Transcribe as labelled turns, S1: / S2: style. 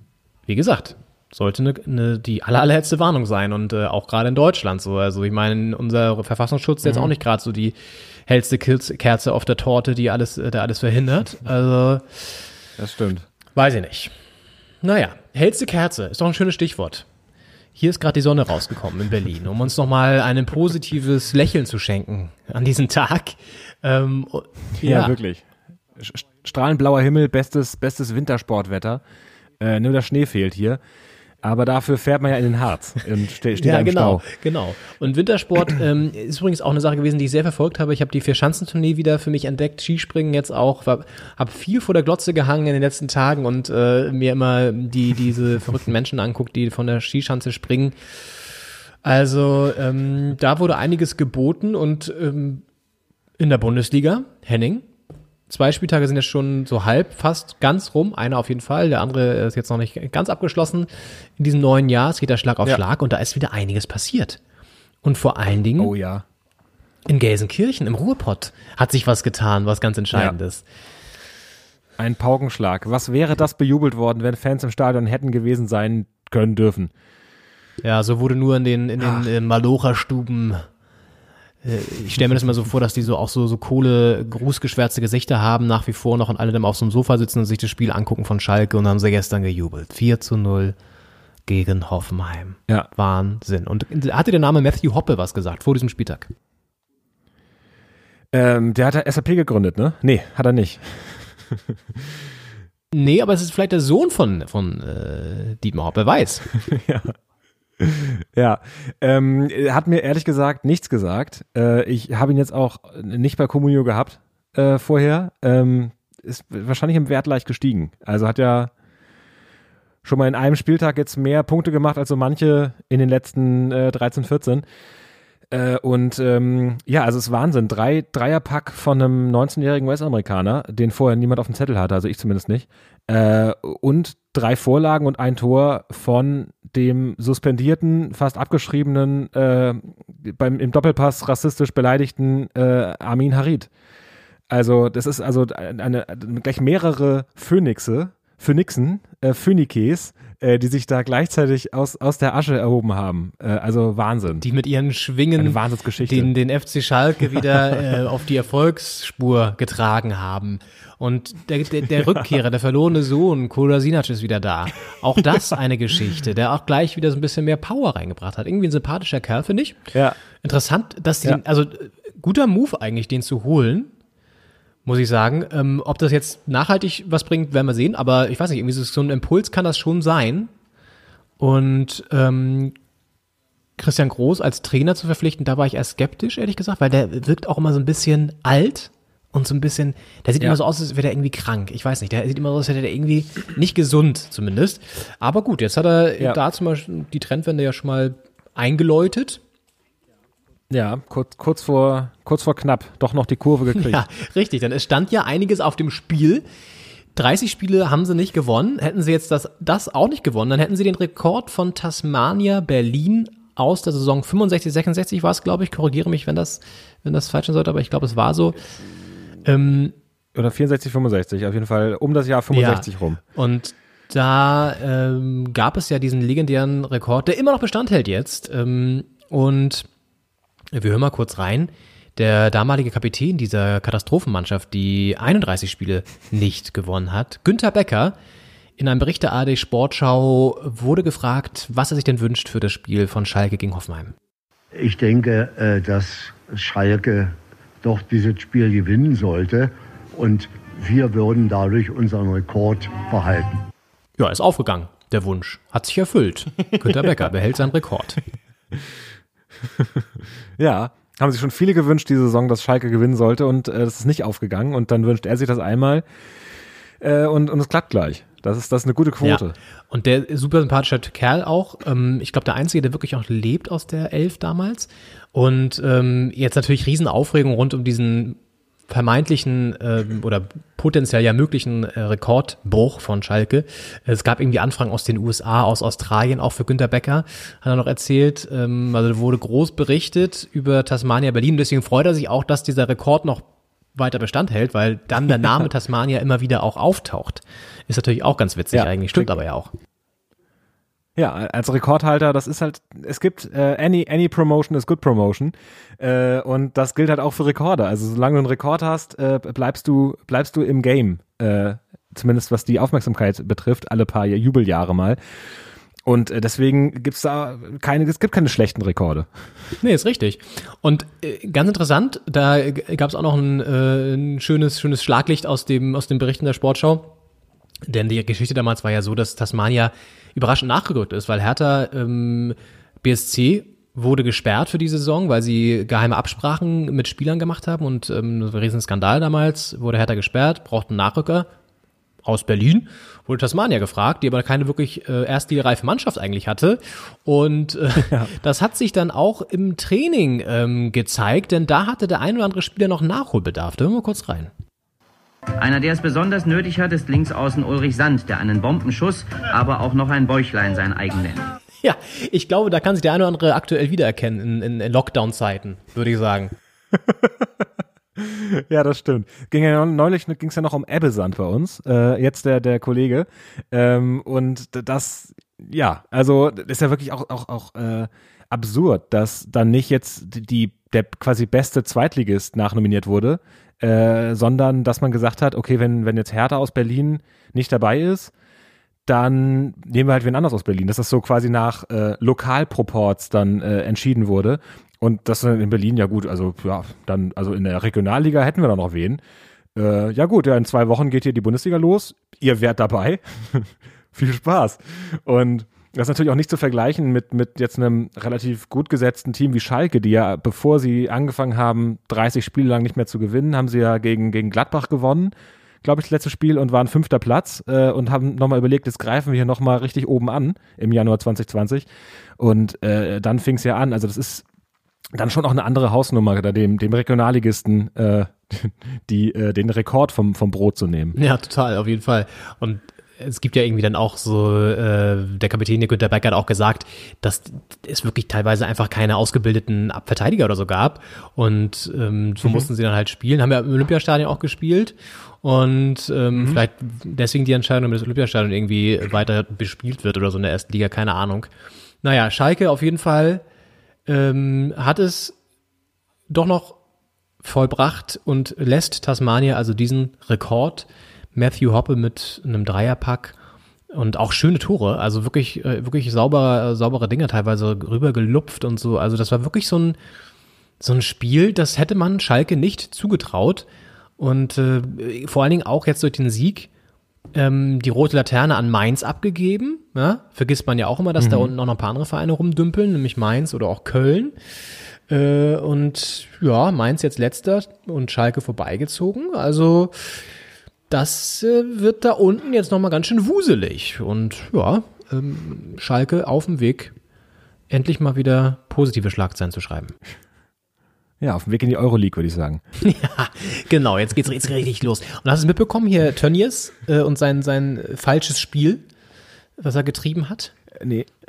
S1: wie gesagt, sollte eine, eine, die aller, allerletzte Warnung sein und äh, auch gerade in Deutschland so. Also ich meine, unser Verfassungsschutz ist jetzt auch nicht gerade so die hellste Kerze auf der Torte, die alles, äh, der alles verhindert. Also
S2: Das stimmt.
S1: Weiß ich nicht. Naja, hellste Kerze ist doch ein schönes Stichwort. Hier ist gerade die Sonne rausgekommen in Berlin, um uns nochmal ein positives Lächeln zu schenken an diesem Tag. Ähm, o-
S2: Ja, wirklich. Sch- Strahlend blauer Himmel, bestes, bestes Wintersportwetter. Äh, nur der Schnee fehlt hier. Aber dafür fährt man ja in den Harz und ste steht da
S1: Ja,
S2: im
S1: genau,
S2: Stau.
S1: genau. Und Wintersport ähm, ist übrigens auch eine Sache gewesen, die ich sehr verfolgt habe. Ich habe die Vier-Schanzentournee wieder für mich entdeckt, Skispringen jetzt auch, habe viel vor der Glotze gehangen in den letzten Tagen und äh, mir immer die diese verrückten Menschen anguckt, die von der Skischanze springen. Also ähm, da wurde einiges geboten und ähm, in der Bundesliga, Henning, Zwei Spieltage sind jetzt schon so halb, fast ganz rum. Einer auf jeden Fall, der andere ist jetzt noch nicht ganz abgeschlossen in diesem neuen Jahr. Es geht da Schlag auf
S2: Ja.
S1: Schlag und da ist wieder einiges passiert. Und vor allen Dingen
S2: Oh ja.
S1: in Gelsenkirchen im Ruhrpott hat sich was getan, was ganz entscheidend
S2: Ja. Ein Paukenschlag. Was wäre das bejubelt worden, wenn Fans im Stadion hätten gewesen sein können dürfen?
S1: Ja, so wurde nur in den, in den Malocha-Stuben. Äh, ich stelle mir das mal so vor, dass die so auch so, so Kohle, grußgeschwärzte Gesichter haben, nach wie vor noch und alle dann auf so einem Sofa sitzen und sich das Spiel angucken von Schalke und haben sie gestern gejubelt. 4 zu 0 gegen Hoffenheim.
S2: Ja.
S1: Wahnsinn. Und hatte der Name Matthew Hoppe was gesagt vor diesem Spieltag?
S2: Ähm, der hat ja SAP gegründet, ne? Nee, hat er nicht.
S1: Nee, aber es ist vielleicht der Sohn von, von äh, Dietmar Hoppe, wer weiß.
S2: Ja, ähm, er hat mir ehrlich gesagt nichts gesagt. Äh, ich habe ihn jetzt auch nicht bei Comunio gehabt äh, vorher. Ähm, ist wahrscheinlich im Wert leicht gestiegen. Also hat ja schon mal in einem Spieltag jetzt mehr Punkte gemacht als so manche in den letzten äh, 13, 14. Äh, und ähm, ja, also es ist Wahnsinn. Drei, Dreierpack von einem 19-jährigen US-Amerikaner, den vorher niemand auf dem Zettel hatte, also ich zumindest nicht. Äh, und drei Vorlagen und ein Tor von dem suspendierten, fast abgeschriebenen, äh, beim, im Doppelpass rassistisch beleidigten äh, Armin Harid. Also, das ist also eine, eine gleich mehrere Phönixe, Phönixen, äh, Phönikes, äh, die sich da gleichzeitig aus, aus der Asche erhoben haben. Äh, also Wahnsinn.
S1: Die mit ihren Schwingen
S2: Wahnsinnsgeschichte.
S1: den, den FC Schalke wieder äh, auf die Erfolgsspur getragen haben. Und der, der, der Rückkehrer, der verlorene Sohn, Kolasinac ist wieder da. Auch das eine Geschichte, der auch gleich wieder so ein bisschen mehr Power reingebracht hat. Irgendwie ein sympathischer Kerl, finde ich.
S2: Ja.
S1: Interessant, dass die,
S2: Ja.
S1: also guter Move eigentlich, den zu holen. Muss ich sagen. Ähm, ob das jetzt nachhaltig was bringt, werden wir sehen. Aber ich weiß nicht, irgendwie so ein Impuls kann das schon sein. Und ähm, Christian Groß als Trainer zu verpflichten, da war ich erst skeptisch, ehrlich gesagt, weil der wirkt auch immer so ein bisschen alt und so ein bisschen, der sieht
S2: Ja.
S1: immer so aus, als wäre der irgendwie krank. Ich weiß nicht, der sieht immer so aus, als wäre der irgendwie nicht gesund zumindest. Aber gut, jetzt hat er
S2: Ja.
S1: da zum Beispiel die Trendwende ja schon mal eingeläutet.
S2: Ja, kurz, kurz, vor, kurz vor knapp doch noch die Kurve gekriegt.
S1: Ja, richtig, denn es stand ja einiges auf dem Spiel. 30 Spiele haben sie nicht gewonnen. Hätten sie jetzt das, das auch nicht gewonnen, dann hätten sie den Rekord von Tasmania Berlin aus der Saison 65, 66 war es, glaube ich. Korrigiere mich, wenn das, wenn das falsch sein sollte, aber ich glaube, es war so. Ähm,
S2: Oder 64, 65, auf jeden Fall um das Jahr 65
S1: Ja.
S2: rum.
S1: Und da ähm, gab es ja diesen legendären Rekord, der immer noch Bestand hält jetzt. Ähm, und wir hören mal kurz rein. Der damalige Kapitän dieser Katastrophenmannschaft, die 31 Spiele nicht gewonnen hat, Günther Becker, in einem Bericht der ARD Sportschau wurde gefragt, was er sich denn wünscht für das Spiel von Schalke gegen Hoffenheim.
S3: Ich denke, äh, dass Schalke doch dieses Spiel gewinnen sollte und wir würden dadurch unseren Rekord behalten.
S1: Ja, ist aufgegangen, der Wunsch. Hat sich erfüllt. Günther Becker behält seinen Rekord.
S2: Ja, haben sich schon viele gewünscht, diese Saison, dass Schalke gewinnen sollte und äh, das ist nicht aufgegangen und dann wünscht er sich das einmal äh, und, und es klappt gleich. Das ist, das ist eine gute Quote.
S1: Ja. Und der super sympathischer Kerl auch. Ähm, ich glaube, der Einzige, der wirklich auch lebt aus der Elf damals. Und ähm, jetzt natürlich Riesenaufregung rund um diesen vermeintlichen ähm, oder potenziell ja möglichen äh, Rekordbruch von Schalke. Es gab irgendwie Anfragen aus den USA, aus Australien, auch für Günter Becker, hat er noch erzählt. Ähm, also wurde groß berichtet über Tasmania Berlin. Deswegen freut er sich auch, dass dieser Rekord noch weiter Bestand hält, weil dann der Name Tasmania immer wieder auch auftaucht. Ist natürlich auch ganz witzig
S2: Ja,
S1: eigentlich, stimmt aber ja auch.
S2: Ja, als Rekordhalter, das ist halt, es gibt äh, any, any promotion is good promotion äh, und das gilt halt auch für Rekorde. Also solange du einen Rekord hast, äh, bleibst du bleibst du im Game, äh, zumindest was die Aufmerksamkeit betrifft, alle paar Jubeljahre mal. Und äh, deswegen gibt's da keine, es gibt keine schlechten Rekorde.
S1: Nee, ist richtig. Und äh, ganz interessant, da gab es auch noch ein, äh, ein schönes, schönes Schlaglicht aus dem, aus den Berichten der Sportschau. Denn die Geschichte damals war ja so, dass Tasmania überraschend nachgerückt ist, weil Hertha ähm, BSC wurde gesperrt für die Saison, weil sie geheime Absprachen mit Spielern gemacht haben und ähm, das war ein Riesenskandal damals, wurde Hertha gesperrt, brauchten Nachrücker aus Berlin, wurde Tasmania gefragt, die aber keine wirklich äh, erstligareife Mannschaft eigentlich hatte. Und äh, das hat sich dann auch im Training ähm, gezeigt, denn da hatte der ein oder andere Spieler noch Nachholbedarf. Da hören wir kurz rein.
S4: Einer, der es besonders nötig hat, ist Linksaußen Ulrich Sand, der einen Bombenschuss, aber auch noch ein Bäuchlein sein eigen nennt.
S1: Ja, ich glaube, da kann sich der eine oder andere aktuell wiedererkennen in, in, in Lockdown-Zeiten, würde ich sagen.
S2: Ja, das stimmt. Ging ja neulich ging es ja noch um Ebbesand bei uns, äh, jetzt der der Kollege ähm, und das ja, also das ist ja wirklich auch auch auch äh, absurd, dass dann nicht jetzt die der quasi beste Zweitligist nachnominiert wurde, äh, sondern dass man gesagt hat, okay, wenn wenn jetzt Hertha aus Berlin nicht dabei ist, dann nehmen wir halt wen anders aus Berlin. Dass das so quasi nach äh, Lokalproports dann äh, entschieden wurde. Und das in Berlin, ja gut, also ja, dann, also in der Regionalliga hätten wir da noch wen. Äh, ja gut, ja, in zwei Wochen geht hier die Bundesliga los. Ihr wärt dabei. Viel Spaß. Und das ist natürlich auch nicht zu vergleichen mit, mit jetzt einem relativ gut gesetzten Team wie Schalke, die ja, bevor sie angefangen haben, 30 Spiele lang nicht mehr zu gewinnen, haben sie ja gegen, gegen Gladbach gewonnen, glaube ich, das letzte Spiel und waren fünfter Platz äh, und haben nochmal überlegt, jetzt greifen wir hier nochmal richtig oben an im Januar 2020. Und äh, dann fing es ja an. Also das ist dann schon auch eine andere Hausnummer, da dem, dem Regionalligisten äh, die, äh, den Rekord vom, vom Brot zu nehmen.
S1: Ja, total, auf jeden Fall. Und es gibt ja irgendwie dann auch so, äh, der Kapitän der Günter Becker hat auch gesagt, dass es wirklich teilweise einfach keine ausgebildeten Verteidiger oder so gab. Und ähm, so mussten sie dann halt spielen. Haben ja im Olympiastadion auch gespielt. Und ähm, vielleicht deswegen die Entscheidung, damit das Olympiastadion irgendwie weiter bespielt wird oder so in der ersten Liga, keine Ahnung. Naja, Schalke auf jeden Fall ähm, hat es doch noch vollbracht und lässt Tasmania also diesen Rekord. Matthew Hoppe mit einem Dreierpack und auch schöne Tore, also wirklich, äh, wirklich saubere, saubere Dinger teilweise rübergelupft und so. Also das war wirklich so ein, so ein Spiel, das hätte man Schalke nicht zugetraut. und äh, vor allen Dingen auch jetzt durch den Sieg ähm, die rote Laterne an Mainz abgegeben. Ja? Vergisst man ja auch immer, dass da unten noch ein paar andere Vereine rumdümpeln, nämlich Mainz oder auch Köln. Äh, und ja, Mainz jetzt letzter und Schalke vorbeigezogen. Also das äh, wird da unten jetzt nochmal ganz schön wuselig. Und ja, ähm, Schalke auf dem Weg, endlich mal wieder positive Schlagzeilen zu schreiben.
S2: Ja, auf dem Weg in die Euroleague, würde ich sagen.
S1: Ja, genau, jetzt geht's jetzt richtig los. Und hast du es mitbekommen, hier Tönnies äh, und sein, sein falsches Spiel, was er getrieben hat?
S2: Nee.